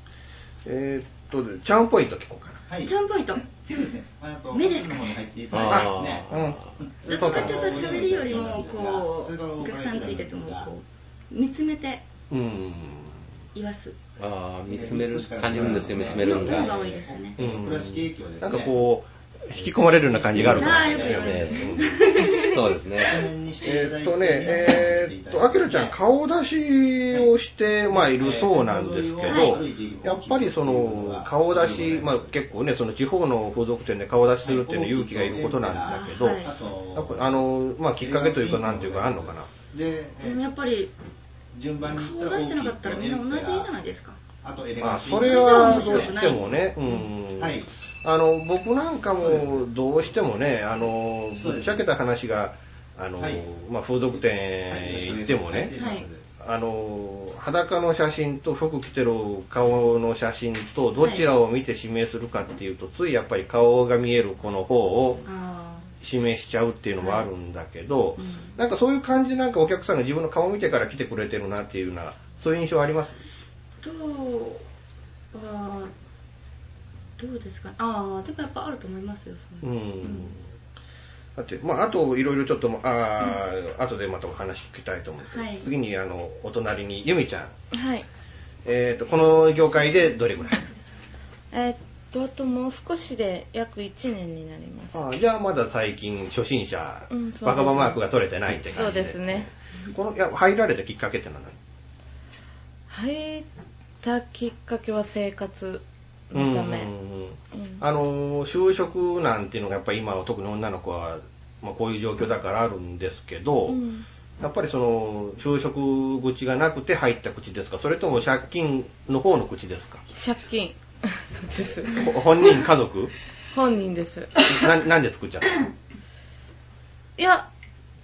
えーとちゃんぽいと聞こうかなはいちゃんぽいと手ですね。あやっぱ目ですか奥のね方に入っていただいてあどっちかというと喋るよりもこうお客さんについててもこう見つめてうん言わすああ、見つめる、感じるんですよ、見つめるんのが。が多いですねうプラス影響ですねなんかこう引き込まれるような感じがあるからあーよく言われるそうですね。えーっとね、えーっと、アキラちゃん、顔出しをして、まあ、いるそうなんですけど、やっぱりその、顔出し、まあ、結構ね、その地方の風俗店で顔出しするっていうのは勇気がいることなんだけど、はいあとやっぱあの、まあ、きっかけというか、なんていうか、あるのかな。で、でもやっぱり順番に行顔出してなかったらみんな同じじゃないでですかあとエレまガあ、ンシそーれはどうしてもね、うん。はいあの、僕なんかそうですねも、どうしてもね、あの、そうぶでっすちゃけた話が、あのはい、まあ、風俗はい店行ってもね、はいあの裸の写真と服着てる顔の写真とどちらを見て指名するかっていうと、ついやっぱり顔が見えるこの方をあ指名しちゃうっていうのもあるんだけど、うんなんかそういう感じでなんかお客さんが自分の顔を見てから来てくれてるなっていうようなそういう印象ありますあとはどうですかああでもやっぱあると思いますよそうん、のだって、まあ、あといろいろちょっと、ああ、後でまたお話聞きたいと思うんですけど、はい次に、あの、お隣に、ゆみちゃん。はい。えっ、と、この業界でどれぐらいえーっと、あともう少しで約1年になります。あーじゃあまだ最近初心者、うんそうですバカバマークが取れてないってそ感うじでですね。このいや入られたきっかけってのは入ったきっかけは生活何のため。うんあのー就職なんていうのがやっぱり今は特に女の子は、まあ、こういう状況だからあるんですけど、うんやっぱりその就職口がなくて入った口ですかそれとも借金の方の口ですか借金です。ほ本人家族本人です。ななんで作っちゃったのいや、